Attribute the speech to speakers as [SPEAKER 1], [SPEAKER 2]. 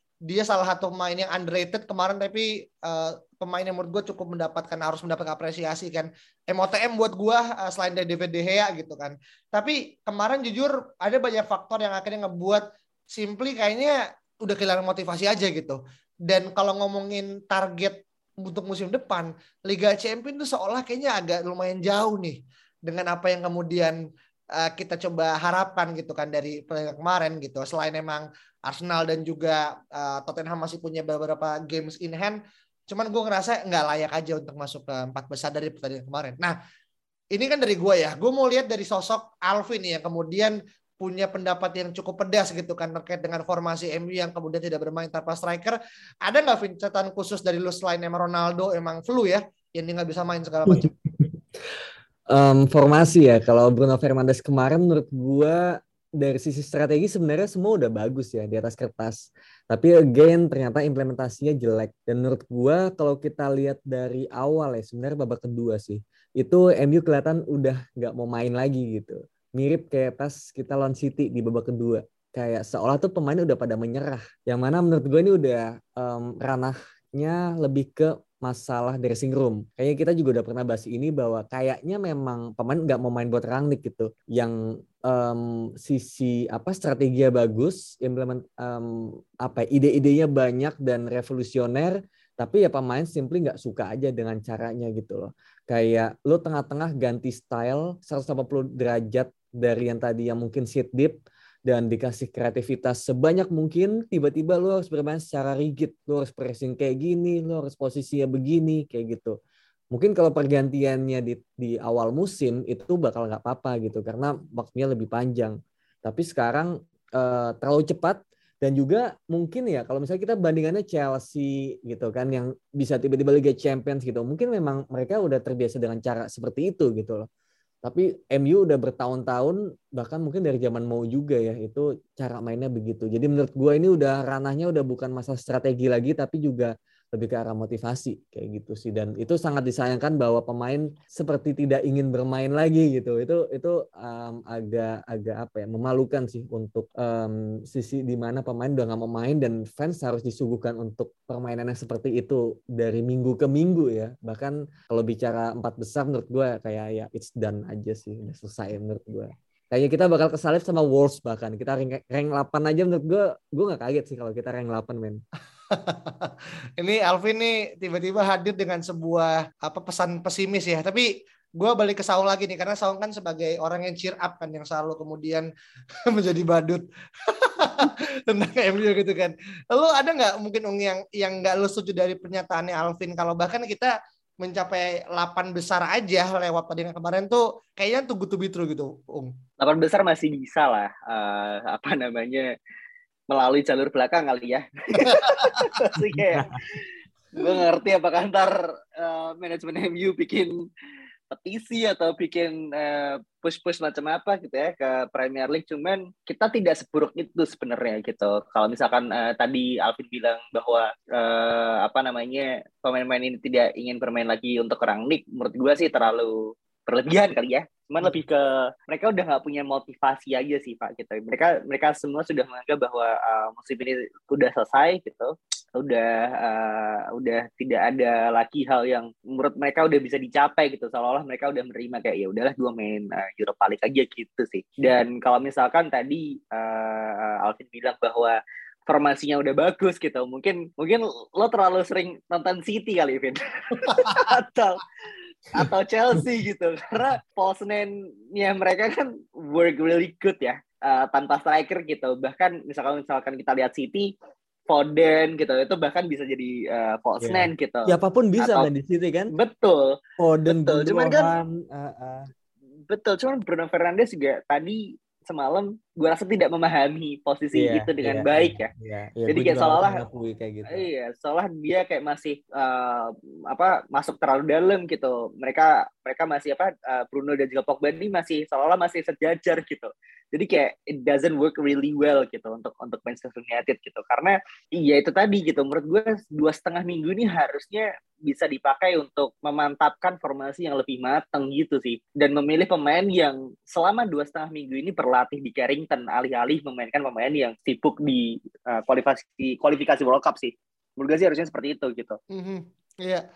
[SPEAKER 1] dia salah satu pemain yang underrated kemarin. Tapi uh, pemain yang menurut gue cukup mendapatkan harus mendapat apresiasi kan MOTM buat gue uh, selain dari David De Gea gitu kan. Tapi kemarin jujur ada banyak faktor yang akhirnya ngebuat Simply kayaknya udah kehilangan motivasi aja gitu dan kalau ngomongin target untuk musim depan Liga Champions itu seolah kayaknya agak lumayan jauh nih dengan apa yang kemudian uh, kita coba harapkan gitu kan dari pertandingan kemarin gitu. Selain emang Arsenal dan juga uh, Tottenham masih punya beberapa games in hand, cuman gue ngerasa nggak layak aja untuk masuk ke empat besar dari pertandingan kemarin. Nah, ini kan dari gue ya. Gue mau lihat dari sosok Alvin yang kemudian punya pendapat yang cukup pedas gitu kan terkait dengan formasi MU yang kemudian tidak bermain tanpa striker. Ada nggak catatan khusus dari lu selain emang Ronaldo emang flu ya yang nggak bisa main segala macam?
[SPEAKER 2] um, formasi ya. Kalau Bruno Fernandes kemarin menurut gua dari sisi strategi sebenarnya semua udah bagus ya di atas kertas. Tapi again ternyata implementasinya jelek. Dan menurut gua kalau kita lihat dari awal ya sebenarnya babak kedua sih. Itu MU kelihatan udah nggak mau main lagi gitu. Mirip kayak pas kita lawan City di babak kedua. Kayak seolah tuh pemain udah pada menyerah. Yang mana menurut gue ini udah um, ranahnya lebih ke masalah dressing room. Kayaknya kita juga udah pernah bahas ini bahwa kayaknya memang pemain nggak mau main buat Rangnick gitu. Yang um, sisi apa strateginya bagus, implement um, apa ide-idenya banyak dan revolusioner, tapi ya pemain simply nggak suka aja dengan caranya gitu loh. Kayak lo tengah-tengah ganti style 180 derajat dari yang tadi yang mungkin sit deep dan dikasih kreativitas sebanyak mungkin tiba-tiba lo harus bermain secara rigid. Lo harus pressing kayak gini lo harus posisinya begini kayak gitu. Mungkin kalau pergantiannya di di awal musim itu bakal nggak apa-apa gitu karena waktunya lebih panjang. Tapi sekarang uh, terlalu cepat dan juga mungkin ya kalau misalnya kita bandingannya Chelsea gitu kan yang bisa tiba-tiba Liga Champions gitu mungkin memang mereka udah terbiasa dengan cara seperti itu gitu loh tapi MU udah bertahun-tahun bahkan mungkin dari zaman mau juga ya itu cara mainnya begitu. Jadi menurut gue ini udah ranahnya udah bukan masalah strategi lagi tapi juga lebih ke arah motivasi kayak gitu sih. Dan itu sangat disayangkan bahwa pemain seperti tidak ingin bermain lagi gitu. Itu itu um, agak agak apa ya memalukan sih untuk um, sisi di mana pemain udah nggak mau main dan fans harus disuguhkan untuk permainan yang seperti itu dari minggu ke minggu ya. Bahkan kalau bicara empat besar menurut gue kayak ya it's done aja sih udah selesai menurut gue kayaknya kita bakal kesalip sama Wolves bahkan. Kita rank, rank 8 aja menurut gue gue nggak kaget sih kalau kita rank 8 men
[SPEAKER 1] ini Alvin nih tiba-tiba hadir dengan sebuah apa pesan pesimis ya. Tapi gue balik ke Saung lagi nih karena Saung kan sebagai orang yang cheer up kan yang selalu kemudian menjadi badut tentang MU gitu kan. Lo ada nggak mungkin Ung yang yang nggak lo setuju dari pernyataannya Alvin kalau bahkan kita mencapai 8 besar aja lewat pertandingan kemarin tuh kayaknya tuh true gitu, Ung.
[SPEAKER 3] 8 besar masih bisa lah uh, apa namanya melalui jalur belakang kali ya. Kayak gue ngerti apakah ntar uh, manajemen MU bikin petisi atau bikin uh, push-push macam apa gitu ya ke Premier League cuman kita tidak seburuk itu sebenarnya gitu kalau misalkan uh, tadi Alvin bilang bahwa uh, apa namanya pemain-pemain ini tidak ingin bermain lagi untuk Rangnick menurut gue sih terlalu berlebihan kali ya. Cuman hmm. lebih ke mereka udah nggak punya motivasi aja sih pak gitu. Mereka mereka semua sudah menganggap bahwa uh, musim ini udah selesai gitu. Udah uh, udah tidak ada lagi hal yang menurut mereka udah bisa dicapai gitu. Seolah-olah mereka udah menerima kayak ya udahlah dua main uh, Europa League aja gitu sih. Dan kalau misalkan tadi uh, Alvin bilang bahwa formasinya udah bagus gitu. Mungkin mungkin lo terlalu sering nonton City kali Vin. Atau atau Chelsea gitu. Karena false nine-nya mereka kan work really good ya uh, tanpa striker gitu. Bahkan misalkan misalkan kita lihat City Foden gitu itu bahkan bisa jadi uh, false yeah. nine gitu.
[SPEAKER 2] Ya apa pun bisa Atau, kan di City kan?
[SPEAKER 3] Betul.
[SPEAKER 2] Foden
[SPEAKER 3] betul. Cuman kan uh, uh. betul cuman Bruno Fernandes juga tadi semalam gue rasa tidak memahami posisi yeah, itu dengan yeah, baik yeah, ya. Yeah, yeah. Jadi kayak seolah kayak gitu. Iya, seolah dia kayak masih uh, apa masuk terlalu dalam gitu. Mereka mereka masih apa uh, Bruno dan juga Pogba ini masih seolah-olah masih sejajar gitu. Jadi kayak it doesn't work really well gitu untuk untuk Manchester United gitu. Karena iya itu tadi gitu. Menurut gue dua setengah minggu ini harusnya bisa dipakai untuk memantapkan formasi yang lebih matang gitu sih dan memilih pemain yang selama dua setengah minggu ini berlatih di Carrington Washington alih-alih memainkan pemain yang sibuk di uh, kualifikasi kualifikasi World Cup sih. Menurut gue sih harusnya seperti itu gitu.
[SPEAKER 1] Mm -hmm. Iya.